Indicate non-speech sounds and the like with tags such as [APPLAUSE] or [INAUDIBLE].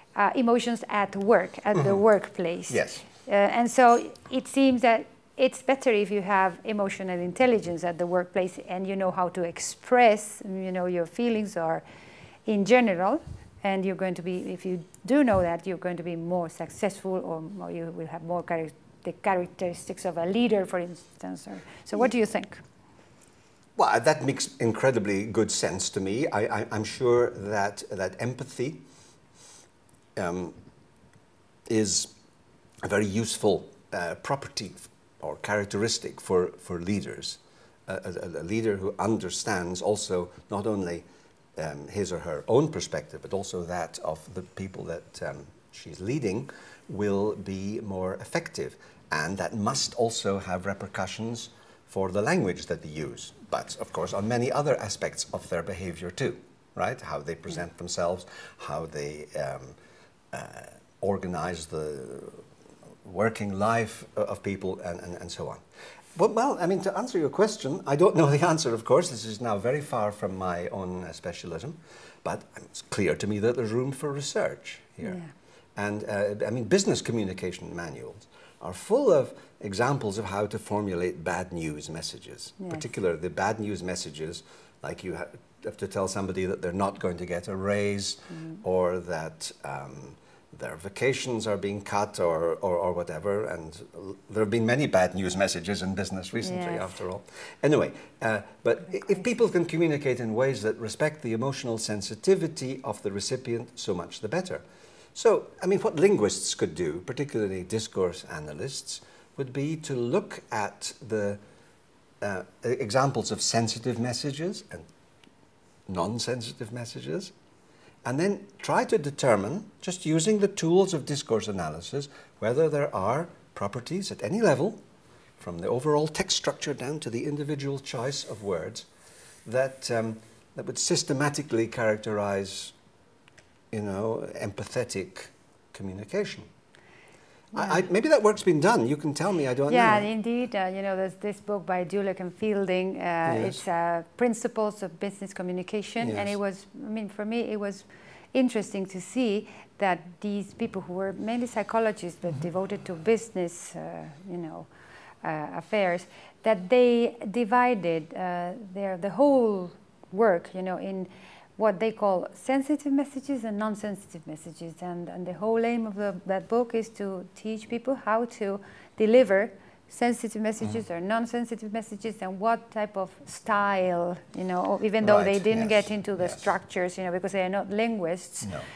uh, emotions at work, at the workplace. Yes. Uh, and so it seems that it's better if you have emotional intelligence at the workplace and you know how to express, you know, your feelings or in general. And you're going to be, if you do know that, you're going to be more successful or, or you will have more charac- the characteristics of a leader, for instance. Or, so what do you think? Well, that makes incredibly good sense to me. I, I, I'm sure that, that empathy um, is a very useful uh, property or characteristic for, for leaders. A, a, a leader who understands also not only um, his or her own perspective, but also that of the people that um, she's leading will be more effective. And that must also have repercussions for the language that they use, but of course on many other aspects of their behavior too, right? How they present themselves, how they um, organize the working life of people, and, and, and so on. But, well, I mean, to answer your question, I don't know the [LAUGHS] answer, of course. This is now very far from my own uh, specialism, but it's clear to me that there's room for research here. Yeah. And uh, I mean, business communication manuals are full of examples of how to formulate bad news messages. Yes. Particularly the bad news messages, like you have to tell somebody that they're not going to get a raise, or that um, their vacations are being cut, or, or, or whatever. And there have been many bad news messages in business recently, Yes. after all. Anyway, uh, but i- if people can communicate in ways that respect the emotional sensitivity of the recipient, so much the better. So, I mean, what linguists could do, particularly discourse analysts, would be to look at the uh, examples of sensitive messages and non sensitive messages, and then try to determine, just using the tools of discourse analysis, whether there are properties at any level, from the overall text structure down to the individual choice of words, that, um, that would systematically characterize you know, empathetic communication. I, I, maybe that work's been done. You can tell me. I don't Yeah, know. Yeah, indeed. Uh, you know, there's this book by Dulek and Fielden. Uh, Yes. It's uh, Principles of Business Communication, and it was. I mean, for me, it was interesting to see that these people who were mainly psychologists but mm -hmm. devoted to business, uh, you know, uh, affairs, that they divided uh, their the whole work, you know, in what they call sensitive messages and non-sensitive messages. And, and the whole aim of the, that book is to teach people how to deliver sensitive messages mm -hmm. or non-sensitive messages and what type of style, you know, even though right, they didn't yes, get into the yes. structures, you know, because they are not linguists. No.